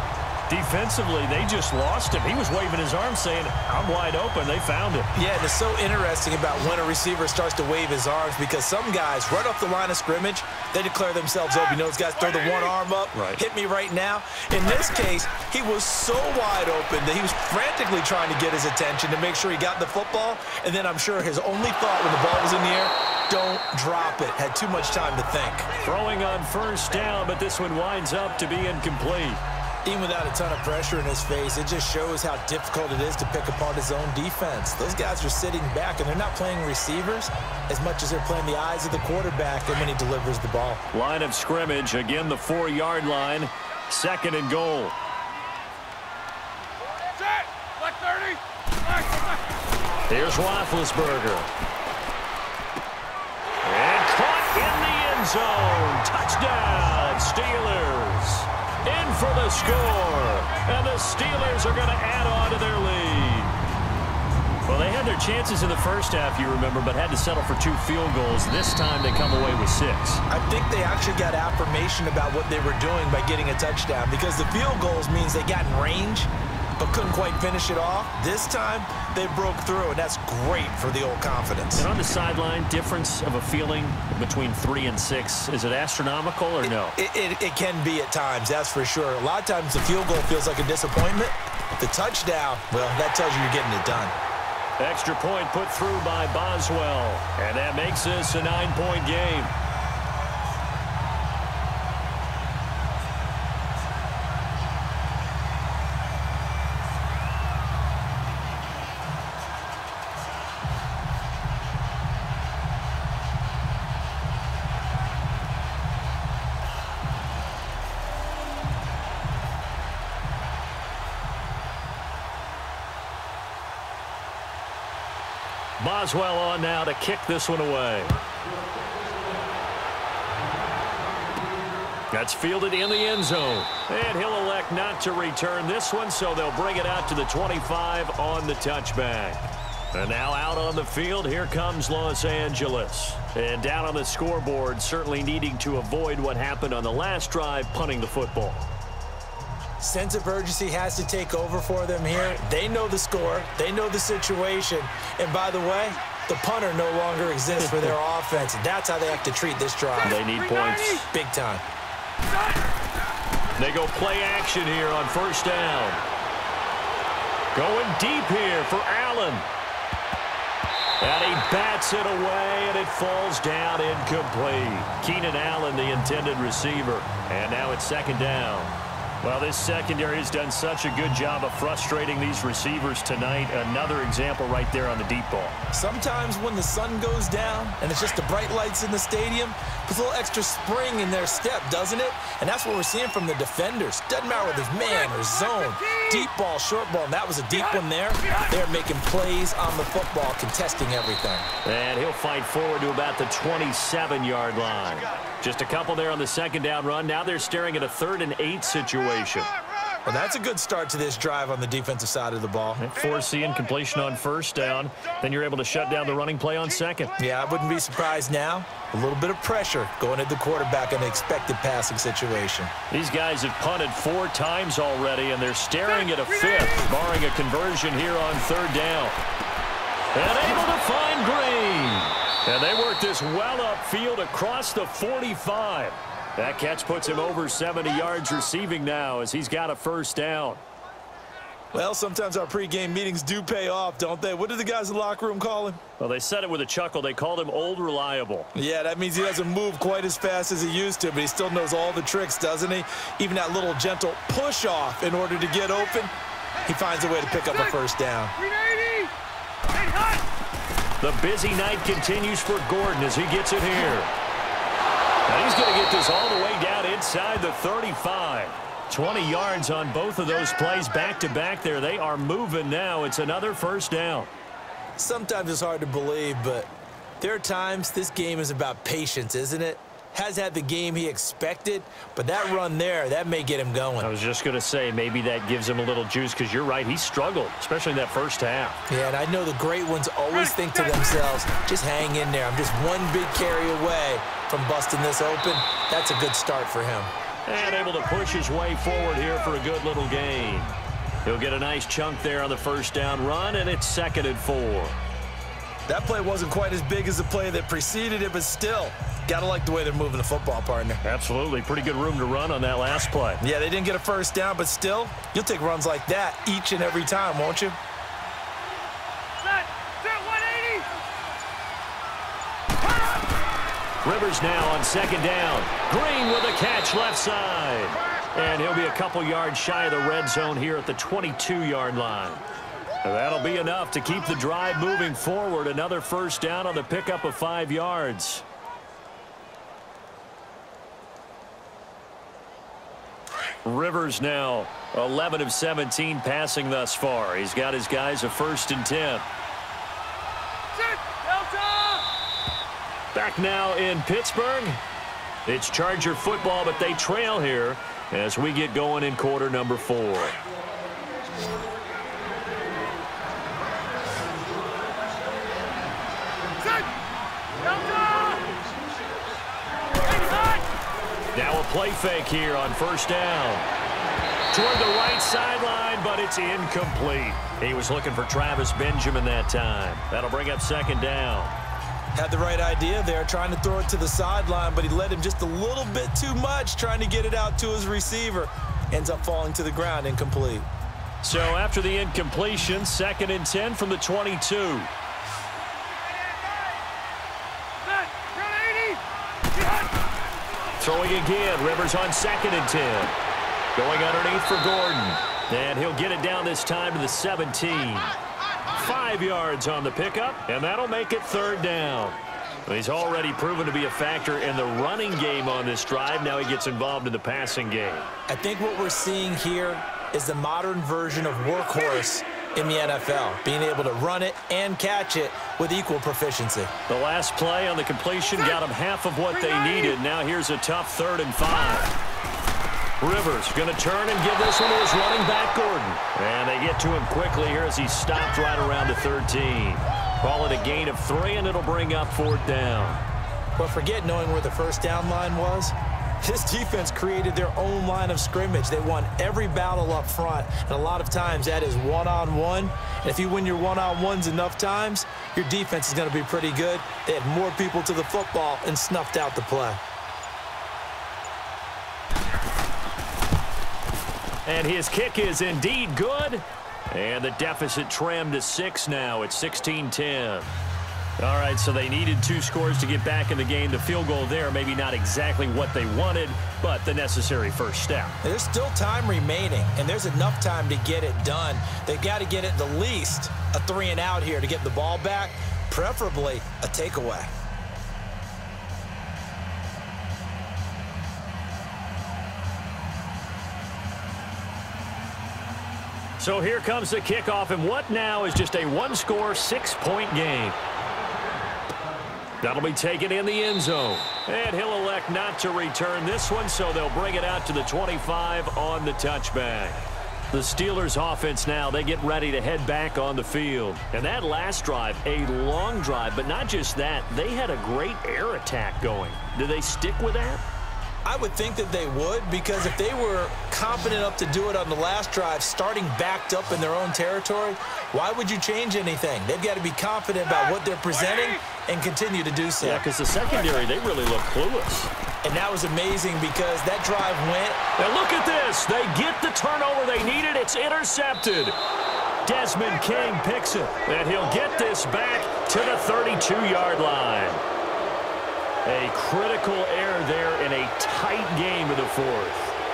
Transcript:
Defensively, they just lost him. He was waving his arm saying, I'm wide open. They found him. Yeah, and it's so interesting about when a receiver starts to wave his arms because some guys, right off the line of scrimmage, they declare themselves open. You know, those guys throw the one arm up, right. hit me right now. In this case, he was so wide open that he was frantically trying to get his attention to make sure he got the football. And then I'm sure his only thought when the ball was in the air, don't drop it. Had too much time to think. Throwing on first down, but this one winds up to be incomplete. Even without a ton of pressure in his face, it just shows how difficult it is to pick apart his own defense. Those guys are sitting back, and they're not playing receivers as much as they're playing the eyes of the quarterback and when he delivers the ball. Line of scrimmage, again the four-yard line, second and goal. Set. Black 30. Black, black. Here's Roethlisberger. And caught in the end zone. Touchdown, Steelers in for the score. And the Steelers are going to add on to their lead. Well, they had their chances in the first half, you remember, but had to settle for two field goals. This time they come away with six. I think they actually got affirmation about what they were doing by getting a touchdown because the field goals means they got in range but couldn't quite finish it off. This time, they broke through, and that's great for the old confidence. And on the sideline, difference of a feeling between three and six, is it astronomical or no? It, it, it, can be at times, that's for sure. A lot of times the field goal feels like a disappointment. The touchdown, well, that tells you you're getting it done. Extra point put through by Boswell, and that makes this a nine-point game. Boswell on now to kick this one away. That's fielded in the end zone. And he'll elect not to return this one, so they'll bring it out to the 25 on the touchback. And now out on the field, here comes Los Angeles. And down on the scoreboard, certainly needing to avoid what happened on the last drive, punting the football. Sense of urgency has to take over for them here. They know the score. They know the situation. And by the way, the punter no longer exists for their offense. That's how they have to treat this drive. They need points. Big time. They go play action here on first down. Going deep here for Allen. And he bats it away, and it falls down incomplete. Keenan Allen, the intended receiver. And now it's second down. Well, this secondary has done such a good job of frustrating these receivers tonight. Another example right there on the deep ball. Sometimes when the sun goes down and it's just the bright lights in the stadium, puts a little extra spring in their step, doesn't it? And that's what we're seeing from the defenders. Doesn't matter whether it's man or zone, deep ball, short ball, and that was a deep one there. They're making plays on the football, contesting everything. And he'll fight forward to about the 27-yard line. Just a couple there on the second down run. Now they're staring at a third and eight situation. Well, that's a good start to this drive on the defensive side of the ball. Foreseeing completion on first down. Then you're able to shut down the running play on second. Yeah, I wouldn't be surprised now. A little bit of pressure going at the quarterback in an expected passing situation. These guys have punted four times already, and they're staring at a fifth, barring a conversion here on third down. And able to find Green. And they work this well upfield across the 45. That catch puts him over 70 yards receiving now as he's got a first down. Well, sometimes our pregame meetings do pay off, don't they? What did the guys in the locker room call him? Well, they said it with a chuckle. They called him Old Reliable. Yeah, that means he doesn't move quite as fast as he used to, but he still knows all the tricks, doesn't he? Even that little gentle push-off in order to get open, he finds a way to pick up a first down. The busy night continues for Gordon as he gets it here. And he's going to get this all the way down inside the 35. 20 yards on both of those plays back-to-back -back there. They are moving now. It's another first down. Sometimes it's hard to believe, but there are times this game is about patience, isn't it? has had the game he expected, but that run there, that may get him going. I was just going to say, maybe that gives him a little juice because you're right, he struggled, especially in that first half. Yeah, and I know the great ones always think to themselves, just hang in there. I'm just one big carry away from busting this open. That's a good start for him. And able to push his way forward here for a good little gain. He'll get a nice chunk there on the first down run, and it's second and four. That play wasn't quite as big as the play that preceded it, but still, got to like the way they're moving the football, partner. Absolutely. Pretty good room to run on that last play. Yeah, they didn't get a first down, but still, you'll take runs like that each and every time, won't you? Rivers now on second down. Green with a catch left side. And he'll be a couple yards shy of the red zone here at the 22-yard line. That'll be enough to keep the drive moving forward. Another first down on the pickup of five yards. Rivers now 11 of 17 passing thus far. He's got his guys a first and 10. Back now in Pittsburgh. It's Charger football, but they trail here as we get going in quarter number four. Now a play fake here on first down. Toward the right sideline, but it's incomplete. He was looking for Travis Benjamin that time. That'll bring up second down. Had the right idea there, trying to throw it to the sideline, but he led him just a little bit too much, trying to get it out to his receiver. Ends up falling to the ground, incomplete. So after the incompletion, second and 10 from the 22. Throwing again, Rivers on second and 10. Going underneath for Gordon. And he'll get it down this time to the 17. Five yards on the pickup, and that'll make it third down. He's already proven to be a factor in the running game on this drive. Now he gets involved in the passing game. I think what we're seeing here is the modern version of workhorse in the NFL, being able to run it and catch it with equal proficiency. The last play on the completion got him half of what they needed. Now here's a tough third and five. Rivers going to turn and give this one to his running back, Gordon. And they get to him quickly here as he stopped right around the 13. Call it a gain of three, and it'll bring up fourth down. But forget knowing where the first down line was. This defense created their own line of scrimmage. They won every battle up front, and a lot of times that is one-on-one. -on -one. And if you win your one-on-ones enough times, your defense is going to be pretty good. They had more people to the football and snuffed out the play. And his kick is indeed good. And the deficit trimmed to six now. It's 16-10. All right, so they needed two scores to get back in the game. The field goal there, maybe not exactly what they wanted, but the necessary first step. There's still time remaining, and there's enough time to get it done. They've got to get it the least a three and out here to get the ball back, preferably a takeaway. So here comes the kickoff, and what now is just a one-score, six-point game. That'll be taken in the end zone. And he'll elect not to return this one, so they'll bring it out to the 25 on the touchback. The Steelers offense now, they get ready to head back on the field. And that last drive, a long drive, but not just that, they had a great air attack going. Do they stick with that? I would think that they would because if they were confident enough to do it on the last drive, starting backed up in their own territory, why would you change anything? They've got to be confident about what they're presenting and continue to do so. Yeah, because the secondary, they really look clueless. And that was amazing because that drive went. Now look at this. They get the turnover they needed. It's intercepted. Desmond King picks it, and he'll get this back to the 32-yard line. A critical error there in a tight game of the fourth.